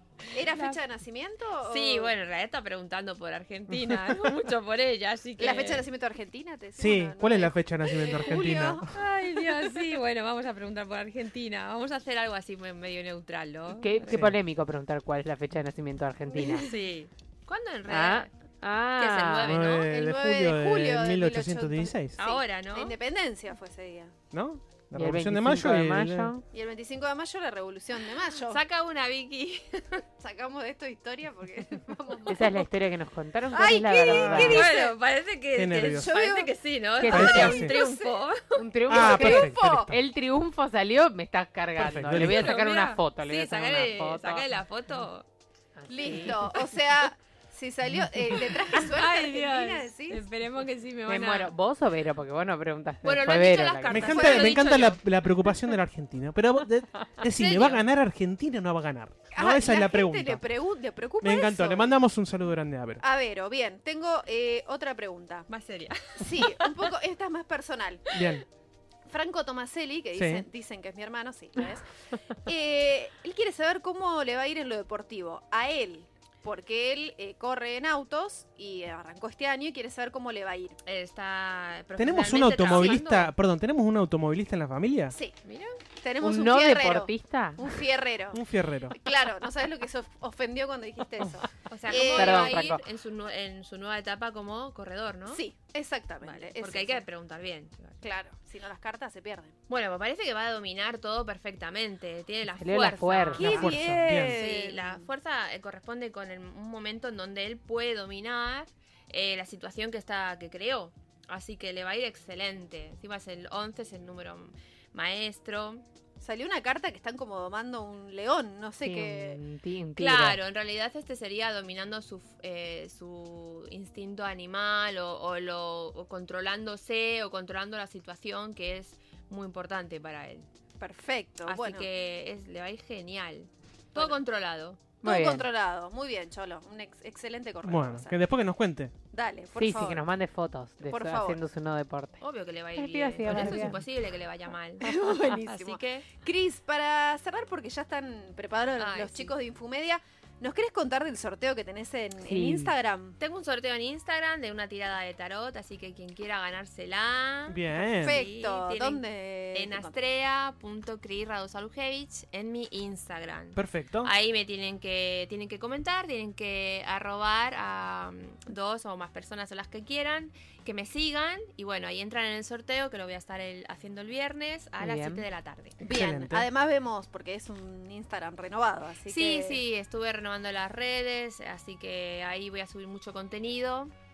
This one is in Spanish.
¿Era fecha de nacimiento? o- Sí, bueno, en realidad está preguntando por Argentina, no mucho por ella, así que ¿La fecha de nacimiento de Argentina? Te decimos, Eh, Sí, no, no ¿cuál es de la fecha de nacimiento argentina? Ay, Dios, sí, bueno, vamos a preguntar por Argentina. Vamos a hacer algo así me- medio neutral, ¿no? Qué, qué Sí. polémico preguntar cuál es la fecha de nacimiento de Argentina. Sí. ¿Cuándo en Ah, realidad? ah. ¿no? 9 El de 9 de julio de, julio de 1816. Ahora, La ¿no? independencia fue ese día. ¿No? La Y el Revolución de 25 Mayo. de y el- mayo. Y el 25 de mayo la revolución de mayo. Saca una, Vicky. Sacamos de esto historia porque vamos mal. Esa es la historia que nos contaron. ¿cuál Ay, es la ¿qué- verdad? qué dice? Bueno, parece que, Qué que- nervios. parece que sí, ¿no? Que Ahora sí, es sí. un triunfo. Un triunfo. Ah, ¿Qué? perfecto. perfecto. El triunfo salió, me estás cargando. Perfecto, le voy a listo. sacar una Mira, foto. Le voy a Sí, sacar sacale, una foto. sacale la foto. Listo. O sea, si salió, eh, le traje suerte a Ay, Argentina, Dios. decís. Esperemos que sí me Me van muero. a... ¿Vos o Vero? Porque vos no preguntaste. Bueno, fue lo han dicho Vero las la que- Me cartas. encanta, Bueno, me lo encanta dicho la, yo. la preocupación de la Argentina. Pero vos, de- decime, serio? ¿va a ganar Argentina o no va a ganar? No, Ah, esa es la gente Le, pregunta. pregu- le preocupa Me encantó. eso. Le mandamos un saludo grande a ver. A ver, o bien, tengo eh, otra pregunta. Más seria. Sí, un poco, esta es más personal. Bien. Franco Tomaselli, que Sí. dicen, dicen que es mi hermano, sí, lo es. Eh, él quiere saber cómo le va a ir en lo deportivo. A él, porque él eh, corre en autos y arrancó este año y quiere saber cómo le va a ir. Está ¿Tenemos un automovilista, perdón, tenemos un automovilista en la familia? Sí, Tenemos ¿Un un, no fierrero. deportista? Un fierrero. Un fierrero. Claro, no sabes lo que se of- ofendió cuando dijiste eso. O sea, Eh, ¿cómo Perdón, va a ir Franco. en su, nu- en su nueva etapa como corredor, no? Sí, exactamente. Vale, es porque hay eso. que preguntar bien. Claro, si no las cartas se pierden. Bueno, pues parece que va a dominar todo perfectamente. Tiene la Se le dio fuerza. la fuerza. ¡Qué La fuerza, bien! Sí, la fuerza eh, corresponde con el- un momento en donde él puede dominar eh, la situación que está que creó. Así que le va a ir excelente. Encima es el 11, es el número maestro. Salió una carta que están como domando un león, no sé Sí, qué. un ti- un tigre. Claro, en realidad este sería dominando su, f- eh, su instinto animal o, o lo, o controlándose o controlando la situación que es muy importante para él. Perfecto, Así bueno. que es- le va a ir genial. Todo controlado. Todo Muy bien. controlado. Muy bien, Cholo. Un ex- excelente correo. Bueno, Gonzalo. que después que nos cuente. Dale, por Sí, sí, favor. que nos mande fotos de Por su- favor. haciendo su no deporte. Obvio que le va a Ay, ir te iba a bien. decir, Con eso es Barbie. imposible que le vaya mal. Buenísimo. Así que Cris, para cerrar, porque ya están preparados Ay, los sí. chicos de Infomedia, ¿nos querés contar del sorteo que tenés en, en Sí. Instagram? tengo un sorteo en Instagram de una tirada de tarot, así que quien quiera ganársela. Bien. Fe- Perfecto. tienen- ¿Dónde? En te encontrás? astrea.crirradosalujevich en mi Instagram. Perfecto. Ahí me tienen que tienen que comentar, tienen que arrobar a mm, dos o más personas o las que quieran, que me sigan y bueno, ahí entran en el sorteo que lo voy a estar el- haciendo el viernes a Muy las bien. 7 de la tarde. Bien, Excelente. además vemos, porque es un Instagram renovado, así sí, que... sí, estuve renovando las redes, así que ahí voy a subir mucho contenido.